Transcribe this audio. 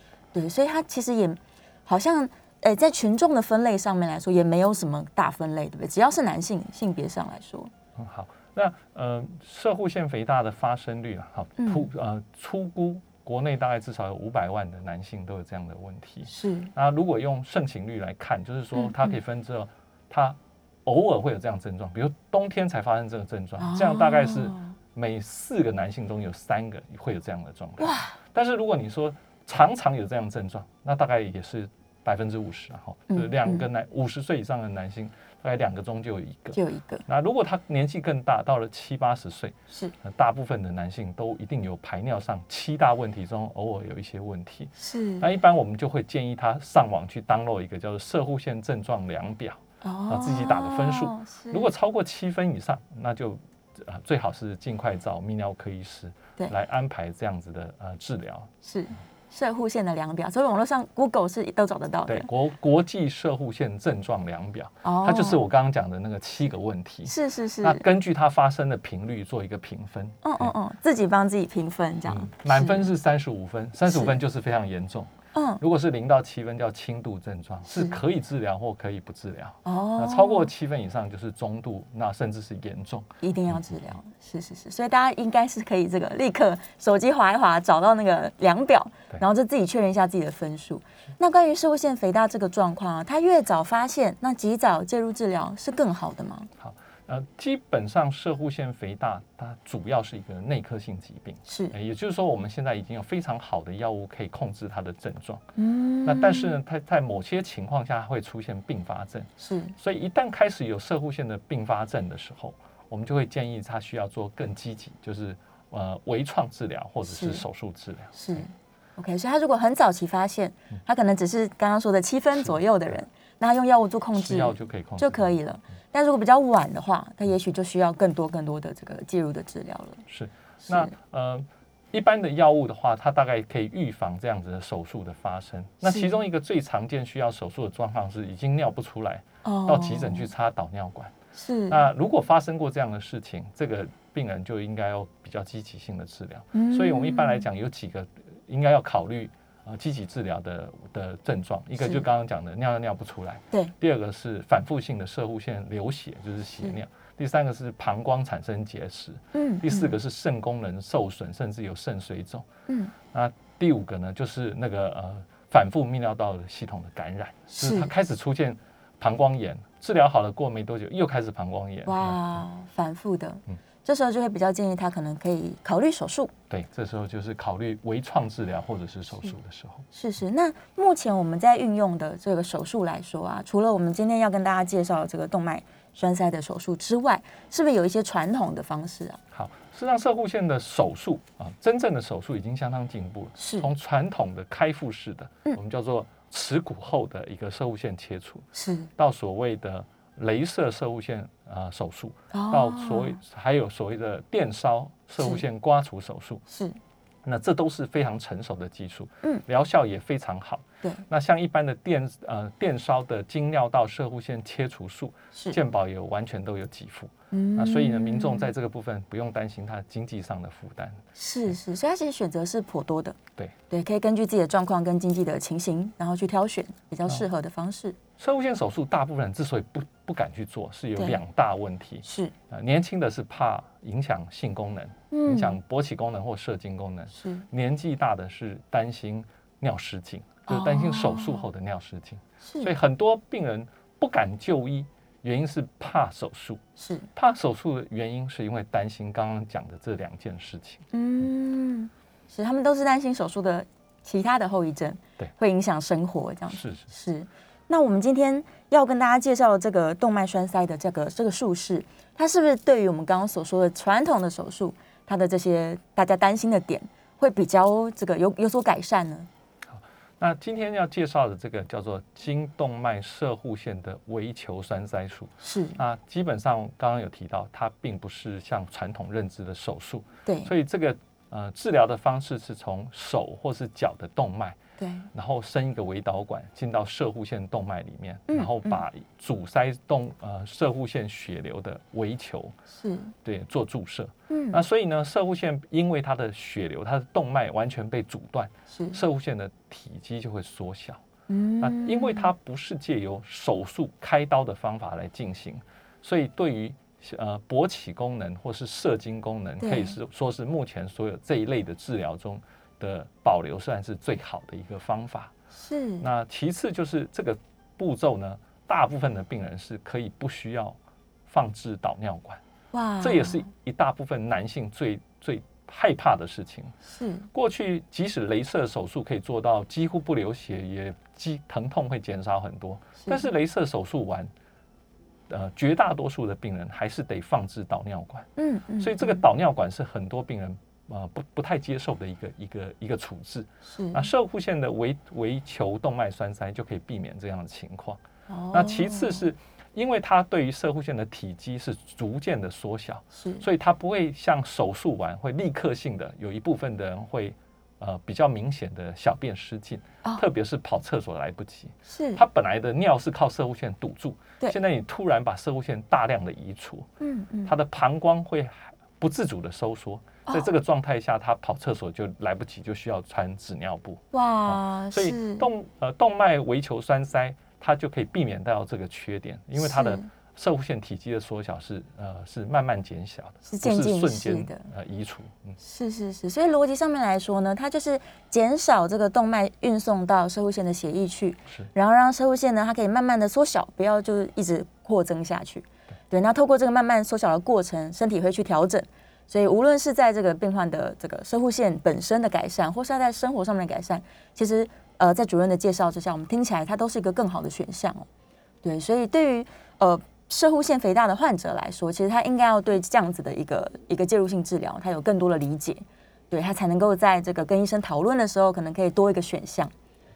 对，所以他其实也好像。哎，在群众的分类上面来说，也没有什么大分类，对不对？只要是男性性别上来说，嗯，好。那呃，射护腺肥大的发生率啊，好，粗呃粗估，国内大概至少有五百万的男性都有这样的问题。是。那如果用盛行率来看，就是说它可以分之它偶尔会有这样症状，比如冬天才发生这个症状，这样大概是每四个男性中有三个会有这样的状况。哇！但是如果你说常常有这样症状，那大概也是。百分之五十哈，就是两个男五十岁以上的男性，大概两个中就有一个，就有一个。那如果他年纪更大，到了七八十岁，是，大部分的男性都一定有排尿上七大问题中，偶尔有一些问题。是。那一般我们就会建议他上网去 download 一个叫做射护腺症状量表，啊，自己打个分数。如果超过七分以上，那就啊最好是尽快找泌尿科医师，来安排这样子的呃治疗。是。射护线的量表，所以网络上 Google 是都找得到的。对，国国际射护线症状量表，它就是我刚刚讲的那个七个问题。是是是。那根据它发生的频率做一个评分。嗯嗯嗯，自己帮自己评分这样。满分是三十五分，三十五分就是非常严重。嗯，如果是零到七分叫轻度症状，是可以治疗或可以不治疗。哦，那超过七分以上就是中度，那甚至是严重，一定要治疗。是是是，所以大家应该是可以这个立刻手机划一划，找到那个量表，然后就自己确认一下自己的分数。那关于射物腺肥大这个状况啊，它越早发现，那及早介入治疗是更好的吗？好。呃，基本上射护腺肥大，它主要是一个内科性疾病，是，也就是说，我们现在已经有非常好的药物可以控制它的症状，嗯，那但是呢，它在某些情况下会出现并发症，是，所以一旦开始有射护腺的并发症的时候，我们就会建议他需要做更积极，就是呃微创治疗或者是手术治疗，是，OK，所以他如果很早期发现，他可能只是刚刚说的七分左右的人。那他用药物做控制，药就可以控制就可以了。但如果比较晚的话，他也许就需要更多更多的这个介入的治疗了。是，那呃，一般的药物的话，它大概可以预防这样子的手术的发生。那其中一个最常见需要手术的状况是已经尿不出来，到急诊去插导尿管。是。那如果发生过这样的事情，这个病人就应该要比较积极性的治疗。所以我们一般来讲有几个应该要考虑。呃，积极治疗的的症状，一个就刚刚讲的尿尿尿不出来，对。第二个是反复性的射护腺流血，就是血尿。第三个是膀胱产生结石，嗯。第四个是肾功能受损，甚至有肾水肿，嗯。那第五个呢，就是那个呃反复泌尿道的系统的感染，是它开始出现膀胱炎，治疗好了过没多久又开始膀胱炎，哇，反复的，嗯。这时候就会比较建议他可能可以考虑手术。对，这时候就是考虑微创治疗或者是手术的时候。是是。那目前我们在运用的这个手术来说啊，除了我们今天要跟大家介绍这个动脉栓塞的手术之外，是不是有一些传统的方式啊？好，实际上射护线的手术啊，真正的手术已经相当进步了。是。从传统的开腹式的，我们叫做耻骨后的一个射护线切除，是到所谓的。镭射射物线啊手术，到所谓还有所谓的电烧射物线刮除手术，是，那这都是非常成熟的技术，嗯，疗效也非常好。对，那像一般的电呃电烧的经尿道射物线切除术，是，健保有完全都有给付。嗯那所以呢，民众在这个部分不用担心他经济上的负担。是是，所以他其实选择是颇多的。对对，可以根据自己的状况跟经济的情形，然后去挑选比较适合的方式。射物线手术，大部分人之所以不不敢去做，是有两大问题。是，呃，年轻的是怕影响性功能，嗯影响勃起功能或射精功能；是年纪大的是担心尿失禁，就是担心手术后的尿失禁。是，所以很多病人不敢就医，原因是怕手术。是，怕手术的原因是因为担心刚刚讲的这两件事情。嗯，是，他们都是担心手术的其他的后遗症，对会影响生活这样子。是是是，那我们今天要跟大家介绍的这个动脉栓塞的这个这个术式，它是不是对于我们刚刚所说的传统的手术，它的这些大家担心的点，会比较这个有有所改善呢？那今天要介绍的这个叫做经动脉射护线的微球栓塞术。是，啊基本上刚刚有提到，它并不是像传统认知的手术，对，所以这个呃治疗的方式是从手或是脚的动脉，对，然后伸一个微导管进到射护线动脉里面，嗯然后把阻塞动呃射护线血流的微球是，对做注射。嗯，那所以呢，射护线因为它的血流，它的动脉完全被阻断，是，射护线的体积就会缩小。嗯。那因为它不是借由手术开刀的方法来进行，所以对于呃勃起功能或是射精功能，可以是说是目前所有这一类的治疗中的保留算是最好的一个方法。是，那其次就是这个步骤呢，大部分的病人是可以不需要放置导尿管，哇，这也是一大部分男性最最害怕的事情。是，过去即使镭射手术可以做到几乎不流血，也肌疼痛会减少很多，但是镭射手术完，呃，绝大多数的病人还是得放置导尿管，嗯嗯，所以这个导尿管是很多病人呃不不太接受的一个一个一个处置。是，那射护线的围围球动脉栓塞就可以避免这样的情况。哦那其次是因为它对于射护线的体积是逐渐的缩小，是，所以它不会像手术完会立刻性的有一部分的人会呃比较明显的小便失禁，哦特别是跑厕所来不及。是，它本来的尿是靠射护线堵住，对现在你突然把射护线大量的移除，嗯嗯，它的膀胱会不自主的收缩，哦在这个状态下，他跑厕所就来不及，就需要穿纸尿布。哇，所以是动呃动脉微球栓塞，它就可以避免到这个缺点，因为它的是射护线体积的缩小是呃是慢慢减小的，不是渐进瞬间式的呃移除。嗯，是是是，所以逻辑上面来说呢，它就是减少这个动脉运送到射护线的血液去，是然后让射护线呢，它可以慢慢的缩小，不要就是一直扩增下去。对，那透过这个慢慢缩小的过程，身体会去调整。所以无论是在这个病患的这个射护线本身的改善，或是要在生活上面改善，其实呃在主任的介绍之下，我们听起来它都是一个更好的选项哦。对，所以对于呃射护腺肥大的患者来说，其实他应该要对这样子的一个一个介入性治疗，他有更多的理解，对他才能够在这个跟医生讨论的时候，可能可以多一个选项。